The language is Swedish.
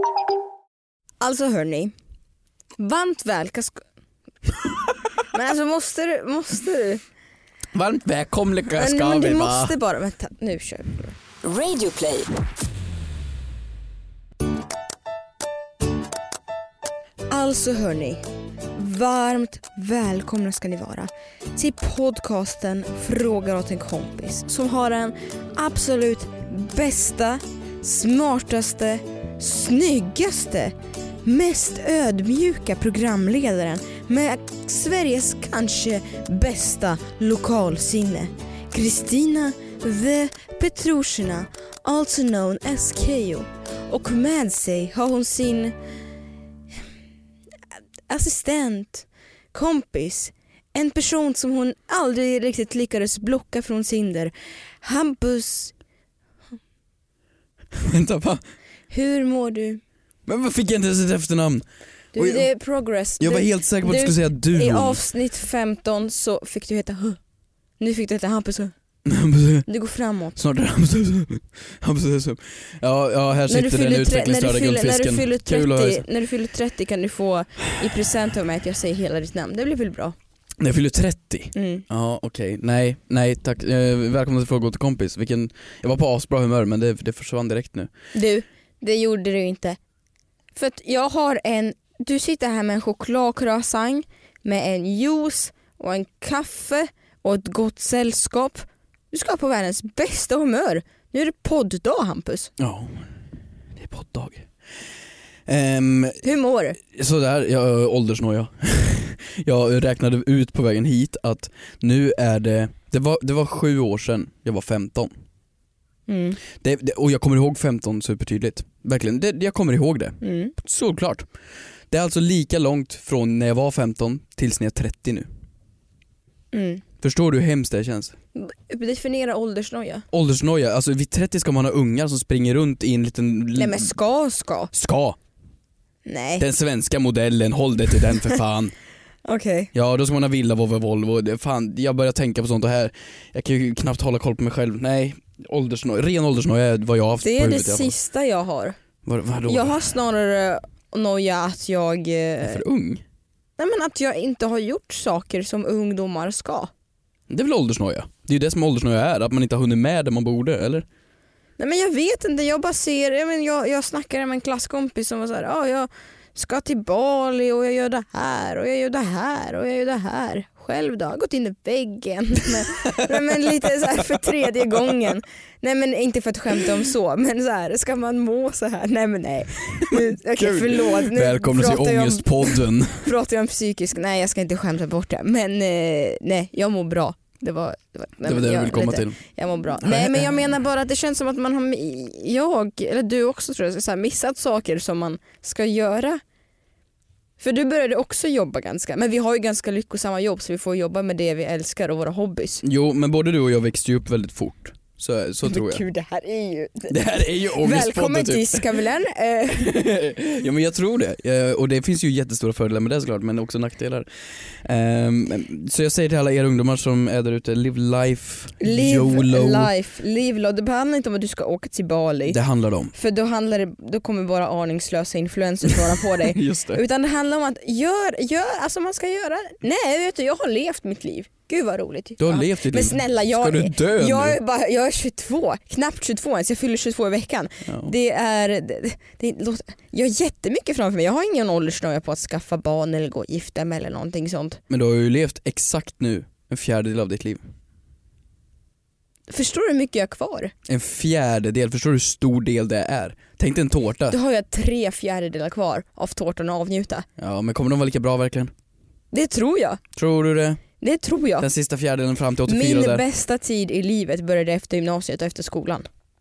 Alltså hörni, varmt välkomna... Men alltså måste du, måste du? Varmt välkomna Men, ska men vi du vara. måste bara, vänta nu kör vi. Radioplay. Alltså hörni, varmt välkomna ska ni vara till podcasten Fråga åt en kompis som har den absolut bästa, smartaste, snyggaste, mest ödmjuka programledaren med Sveriges kanske bästa lokalsinne. Kristina The Petrushina, also known as Keyyo. Och med sig har hon sin assistent, kompis, en person som hon aldrig riktigt lyckades blocka från Cinder. Hampus, Vänta, va? hur mår du? Men vad fick jag inte ens ett efternamn? Du, Oj, det är progress. Jag var du, helt säker på att du du- skulle säga du. I avsnitt 15 så fick du heta Huh. Nu fick du heta Hampus Huh. Det går framåt. Snart är det Hampus Hampus Ja, ja här När du, sitter fyller den tre, när, du fyller, utvecklingsstörda när, du guldfisken. fyller Kul att höra. 30, när du fyller 30 kan du få i present av mig att jag säger hela ditt namn. Det blir väl bra? När jag fyller 30. Mm. Ja okej, nej, nej tack. Eh, välkomna till Fråga åt en kompis. Vilken, jag var på asbra humör men det, det försvann direkt nu. Du, det gjorde du inte. För att jag har en, du sitter här med en chokladcroissant med en juice och en kaffe och ett gott sällskap. Du ska på världens bästa humör. Nu är det podddag Hampus. Ja, det är podd-dag. Ehm, Hur mår du? sådär, jag åldersnoja. jag räknade ut på vägen hit att nu är det, det var, det var sju år sedan jag var 15. Mm, Det, det, och jag kommer ihåg 15 supertydligt. Verkligen, det, jag kommer ihåg det. mm. Solklart. Det är alltså lika långt från när jag var 15 tills när jag är 30 nu. Mm. Förstår du hur hemskt det känns? Definiera åldersnoja. Åldersnoja, alltså vid 30 ska man ha ungar som springer runt i en liten... Nej men ska ska. Ska! Nej. Den svenska modellen, håll dig till den för fan. Okej. Ja, då ska man ha villa, Volvo, Volvo. Det, fan, jag börjar tänka på sånt här. Jag kan ju knappt hålla koll på mig själv. Nej, åldersnoja, ren åldersnoja är vad jag har haft Det på är det huvudet i alla fall. sista jag har. Vad, vadå? Jag har snarare noja att jag, Jag är eh, för ung? nej men att jag inte har gjort saker som ungdomar ska. Det är väl åldersnoja? Det är ju det som åldersnoja är, att man inte har hunnit med det man borde, eller? Nej men jag vet inte, jag bara ser, jag, men, jag, jag snackade med en klasskompis som var såhär, ah, jag ska till Bali och jag gör det här och jag gör det här och jag gör det här. Själv då? Har Gått in i väggen. Men- Nej men lite så här för tredje gången. Nej men inte för att skämta om så, men så här, ska man må så här? Nej men nej. Nu- Okej Gud. förlåt, nu Välkommen till pratar jag, om, Ångestpodden. pratar jag om psykisk, nej jag ska inte skämta bort det. Men eh, nej, jag mår bra. Det var det, var, nej, det var men det jag jag- ville komma lite- till. jag mår bra. Nej men jag menar bara att det känns som att man har, jag, eller du också tror jag, så här, missat saker som man ska göra. För du började också jobba ganska, men vi har ju ganska lyckosamma jobb så vi får jobba med det vi älskar och våra hobbys. Jo, men både du och jag växte ju upp väldigt fort. Så, så Men tror jag. Gud, det här är ju... Det här är ju Välkommen Ångestpodden till typ. Skavlan. Eh, ja men jag tror det. Eh, Och det finns ju jättestora fördelar med det såklart men också nackdelar. Ehm, Så jag säger till alla er ungdomar som är där ute, live life, live YOLO. life, live lo. Det handlar inte om att du ska åka till Bali. Det handlar om. För då, handlar det, då kommer bara aningslösa influencers vara på dig. Just det. Utan det handlar om att gör, gör, alltså man ska göra, nej vet du jag har levt mitt liv. Gud vad roligt. Du har Ja. levt ditt Men liv. snälla jag, Ska du dö jag, nu? är bara, jag är 22, knappt 22 ens, jag fyller 22 i veckan. Ja. Det är, det, det, låter- jag har jättemycket framför mig, jag har ingen åldersnöja på att skaffa barn eller gå och gifta mig eller någonting sånt. Men du har ju levt exakt nu en fjärdedel av ditt liv. Förstår du hur mycket jag har kvar? En fjärdedel, förstår du hur stor del det är? Tänk dig en tårta. Då har jag tre fjärdedelar kvar av tårtan att avnjuta. Ja men kommer de vara lika bra verkligen? Det tror jag, Tror du det? det tror jag. Den sista fjärdedelen fram till 84 Min där? bästa tid i livet började efter gymnasiet och efter skolan.